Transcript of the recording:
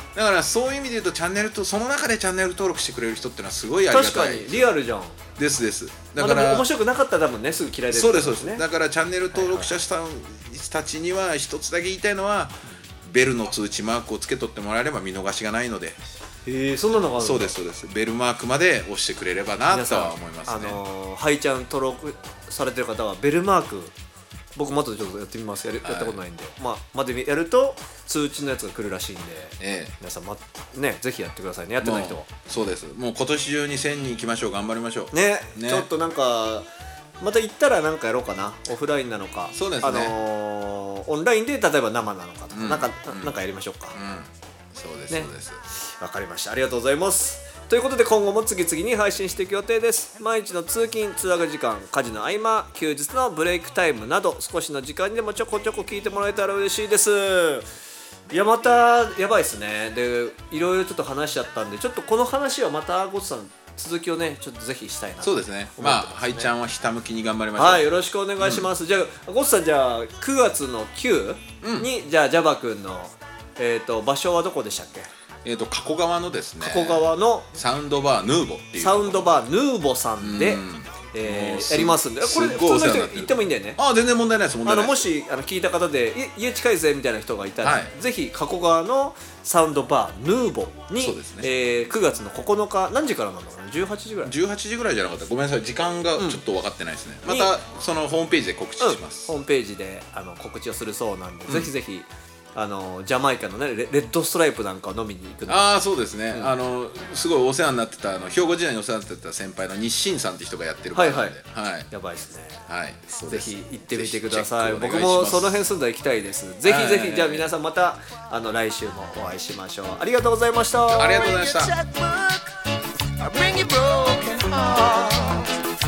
だからそういう意味で言うとチャンネルとその中でチャンネル登録してくれる人ってのはすごいありが確かたいにリアルじゃんですですだだかからら面白くなかったら多分ねすぐ嫌いでそうですそうです、だからチャンネル登録者さんたちには一つだけ言いたいのはベルの通知マークをつけとってもらえれば見逃しがないのでえー、そんなのがあるんだそうですそうですベルマークまで押してくれればな皆とさんは思いますねあのーハイちゃん登録されてる方はベルマーク僕も後でちょっとやってみますやるやったことないんで、まあ、までやると通知のやつが来るらしいんで、ええ皆さん、まね、ぜひやってくださいねやってない人はもうそうですもう今年中に1000人いきましょう頑張りましょうねねちょっとなんかまた行ったらなんかやろうかなオフラインなのかそうですねあのーオンラインで例えば生なのかとか、んなんか、なんかやりましょうかうんそうです、ねそうですわかりましたありがとうございますということで今後も次々に配信していく予定です毎日の通勤通学時間家事の合間休日のブレイクタイムなど少しの時間にでもちょこちょこ聞いてもらえたら嬉しいですいやまたやばいですねでいろいろちょっと話しちゃったんでちょっとこの話はまたゴッツさん続きをねちょっとぜひしたいなとそうですねまあハイちゃんはひたむきに頑張りましょう、はい、よろしくお願いします。じゃあ、ゴッツさん、じゃあ、9月の9に、じゃあ、ジャバ君の、えっ、と、場所はどこでしたっけえっ、と加古川のですね加古川のサウンドバーヌーボっていうサウンドバー、ヌーボさんで、うんえもうーすやりますんで、これ、す普っごいお通世の人話になってる行ってもいいんだよね。あ全然問題ないです問あ題のないもですしあの聞いた方でい家近いぜみたいな人がいたら、はいぜひ加古川のサウンドバーヌーボに、そうですねえー9月の9日何時からなんだろうね18時ぐらい18時ぐらいじゃなかったごめんなさい時間がちょっと分かってないですね、まにたそのホームページで告知うんします、ホームページであの告知をするそうなんで、ぜひぜひあのジャマイカのねレレッドストライプなんかを飲みに行くのああそうですね、あのすごいお世話になってたあの兵庫時代にお世話になってた先輩の日清さんって人がやってるからなんではいはい、やばいですねはい、ぜひ行ってみてくださいぜひチ僕ェックおも願しますその辺住んだら行きたいですぜひぜはいひじゃあ皆さんまたあの来週もお会いしましょうありがとうございましたありがとうございました checkbook. I bring you broken heart.